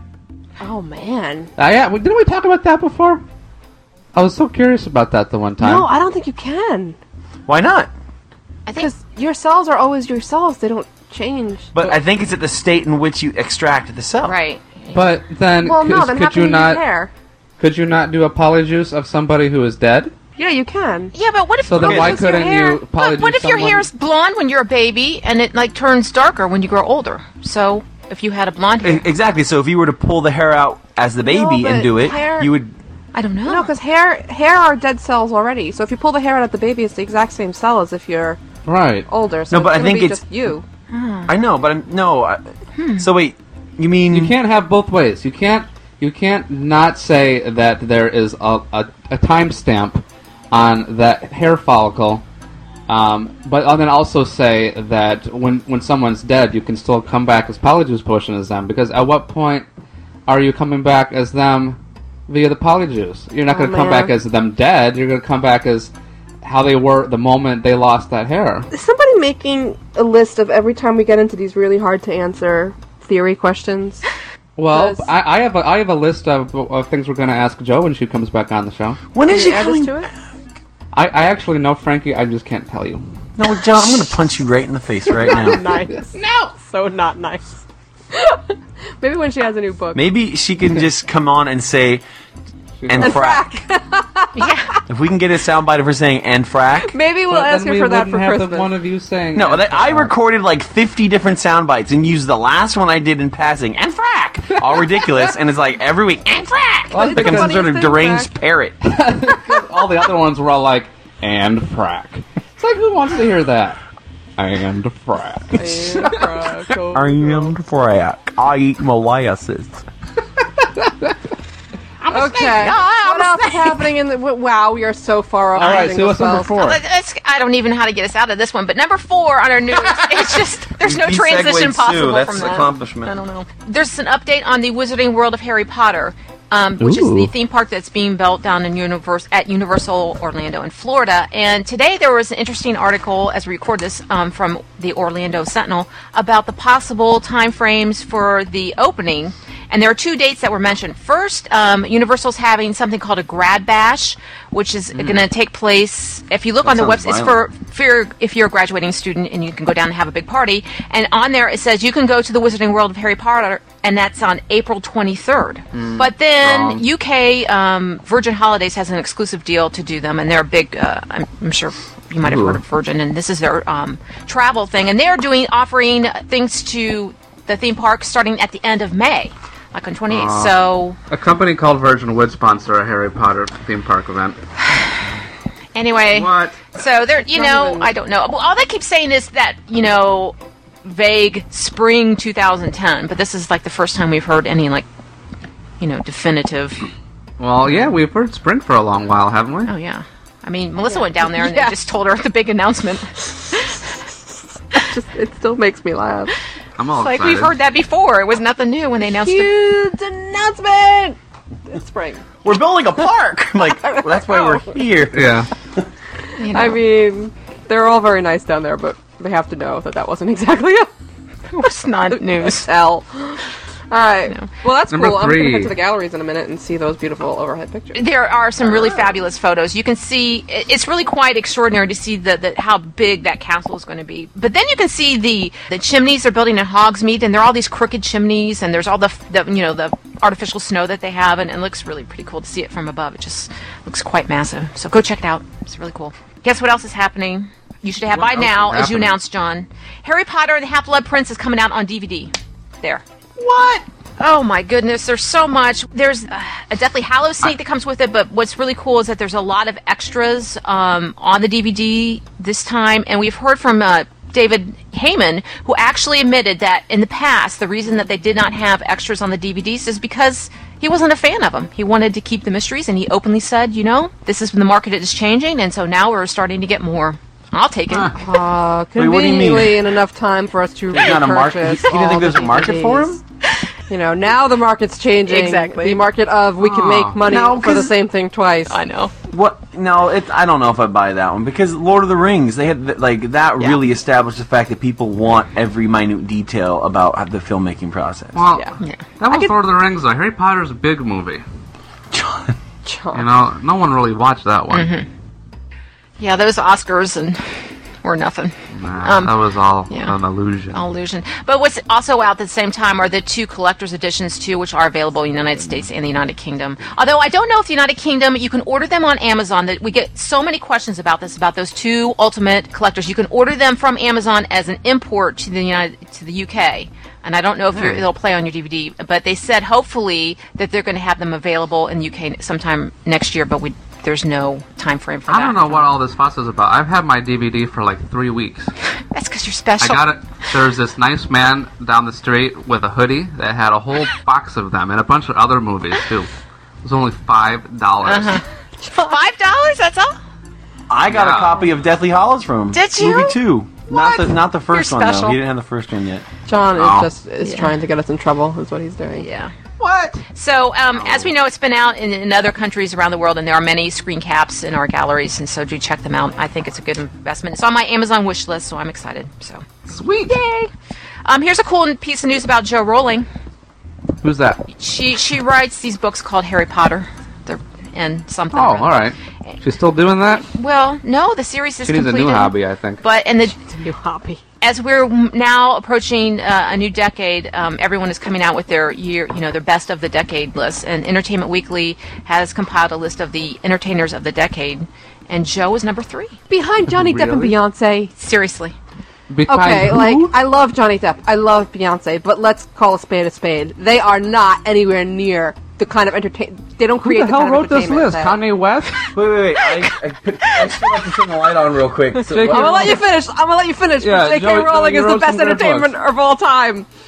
Oh, man. Uh, yeah, we- didn't we talk about that before? I was so curious about that the one time. No, I don't think you can. Why not? I think Because your cells are always your cells. They don't change. But I think it's at the state in which you extract the cell. right. but then, Well, could, no, then how could can you you not? use hair? Could you not do a polyjuice of somebody who is dead? Yeah, you can. Yeah, but what if So then what why if your couldn't hair- you But polyjuice what if your someone- hair is blonde when you're a baby and it like turns darker when you grow older? So if you had a blonde E- hair, Exactly. So if you were to pull the hair out as the baby but and do it, hair- you would. I don't know. No, because hair hair are dead cells already. So if you pull the hair out of the baby, it's the exact same cell as if you're Right. older. So No, but it's I gonna think be it's- just you. Hmm. I know, but I'm, no. I, So wait, you mean Hmm. You can't have both ways. You can't. You can't not say that there is a a, a timestamp on that hair follicle, um, but and then also say that when when someone's dead, you can still come back as polyjuice potion as them. Because at what point are you coming back as them via the polyjuice? You're not going Oh, to come back man. as them dead. You're going to come back as how they were the moment they lost that hair. Is somebody making a list of every time we get into these really hard to answer theory questions? Well, Does- I, I have a, I have a list of, of things we're going to ask Joe when she comes back on the show. when is she Add us coming? to it? I, I actually know Frankie. I just can't tell you. No, John, I'm gonna punch you right in the face right now. Nice. no, so not nice. Maybe when she has a new book. Maybe she can just come on and say, and frack. If we can get a soundbite of her saying and frack. Maybe we'll ask her for that for have Christmas. The one of you saying No, that, I recorded like 50 different sound bites and used the last one I did in passing and frack. All ridiculous, and it's like every week and frack. Well, that's like I'm some because- sort of Funniest thing, deranged frack. parrot. all the other ones were all like and frack. It's like who wants to hear that? And frack. uh, I am frack. I eat molasses. okay. what else is happening in the? w- Wow, we are so far off. all on right, so Jingle what's number Spells. four? But that's- I don't even know how to get us out of this one. But number four on our news, it's just there's no He transition segued possible Sue. That's from an that. accomplishment. I don't know. There's an update on the Wizarding World of Harry Potter, um, which is Ooh. the theme park that's being built down in universe at Universal Orlando in Florida. And today there was an interesting article as we record this um, from the Orlando Sentinel about the possible timeframes for the opening. And there are two dates that were mentioned. First, um, Universal's having something called a grad bash, which is going to take place. If you look on the Hmm. sounds website, it's violent. for for if you're a graduating student and you can go down and have a big party. And on there it says you can go to the Wizarding World of Harry Potter, and that's on April 23rd. but then wrong. UK um, Virgin Holidays has an exclusive deal to do them, and they're a big. Uh, I'm, I'm sure you might have heard of Virgin, and this is their um, travel thing, and they're doing offering things to the theme park starting at the end of May, like on 28th. So A company called Virgin would sponsor a Harry Potter theme park event. anyway, What? So there, you know, I don't know. Well, all they keep saying is that you know, vague spring 2010. But this is like the first time we've heard any like, you know, definitive. Well, yeah, we've heard spring for a long while, haven't we? Oh yeah. I mean, Melissa went down there and they just told her the big announcement. Just, it still makes me laugh. I'm all like excited. we've heard that before. It was nothing new when they announced it. Huge announcement! It's spring. We're building a park. like well, that's why we're here. Yeah. I mean, they're all very nice down there, but they have to know that that wasn't exactly a It was not news. L. All right. No. Well, that's Number cool. I'm going to three. head to the galleries in a minute and see those beautiful overhead pictures. There are some Ah. really fabulous photos. You can see i- it's really quite extraordinary to see the, the how big that castle is going to be. But then you can see the the chimneys they're building in Hogsmeade, and there are all these crooked chimneys, and there's all the, f- the you know the artificial snow that they have, and it looks really pretty cool to see it from above. It just looks quite massive. So go check it out. It's really cool. Guess what else is happening? You should have What by else now, is as you happening? announced, John. Harry Potter and the Half Blood Prince is coming out on DVD. There. What? Oh my goodness, there's so much. There's uh, a Deathly Hallows sneak that comes with it, but what's really cool is that there's a lot of extras um, on the DVD this time, and we've heard from uh, David Heyman, who actually admitted that in the past, the reason that they did not have extras on the DVDs is because he wasn't a fan of them. He wanted to keep the mysteries, and he openly said, you know, this is when the market is changing, and so now we're starting to get more. I'll take it. Uh, Wait, what do you mean? conveniently, in enough time for us to There's not a market. You repurchase didn't all think there's the a market for DVDs. him? You know, now the market's changing. Exactly. The market of we Ah. can make money No, for the 'cause- same thing twice. I know. What? No, it, I don't know if I buy that one because Lord of the Rings. They had th- like that really established the fact that people want every minute detail about the filmmaking process. Well, Yeah. that was Lord of the Rings, though. Harry Potter's a big movie. You John. know, no one really watched that one. Yeah, those Oscars and were nothing. Nah, Um, that was all yeah. an illusion. All illusion. But what's also out at the same time are the two collector's editions too, which are available in the United States and the United Kingdom. Although I don't know if the United Kingdom, you can order them on Amazon. That we get so many questions about this, about those two ultimate collectors. You can order them from Amazon as an import to the United to the UK. And I don't know if you're, Hmm. they'll play on your DVD, but they said hopefully that they're going to have them available in UK sometime next year. But we there's no time frame for that. I don't know what all this fuss is about. I've had my DVD for like three weeks. That's because you're I special. got it. There's this nice man down the street with a hoodie that had a whole box of them and a bunch of other movies too. It was only five dollars. Five dollars? That's all. I got Yeah. a copy of Deathly Hollows from him. Did you? Movie two. Not the not the 1st one though. special. He didn't have the first one yet. John is Ah. Oh. just is trying to get us in trouble. Is what he's doing. Yeah. What? So, um, as we know, it's been out in, in other countries around the world, and there are many screen caps in our galleries, and so do check them out. I think it's a good investment. It's on my Amazon wish list, so I'm excited. So, Sweet. yay! Um, here's a cool piece of news about Jo Rowling. Who's that? She she writes these books called Harry Potter, the, and something. Oh, all right. She's still doing that. Well, no, the series is She needs a completed. new hobby, I think. But and the New hobby. as we're m- now approaching uh, a new decade, um, everyone is coming out with their year, you know, their best of the decade list. And Entertainment Weekly has compiled a list of the entertainers of the decade, and Joe is number three. Behind Johnny Depp and Really? Beyonce. Seriously, Okay, like I love Johnny Depp, I love Beyonce, but let's call a spade a spade. They are not anywhere near the kind of entertain. They don't who create the hell kind of wrote this entertainment list? that- Kanye West? Wait, wait, wait. I, I, put, I still have to turn the light on real quick. So, I'm gonna J.K. let you finish. I'm gonna let you finish. Yeah, J.K. Joey- Rowling Joey is the wrote best some great entertainment of all time.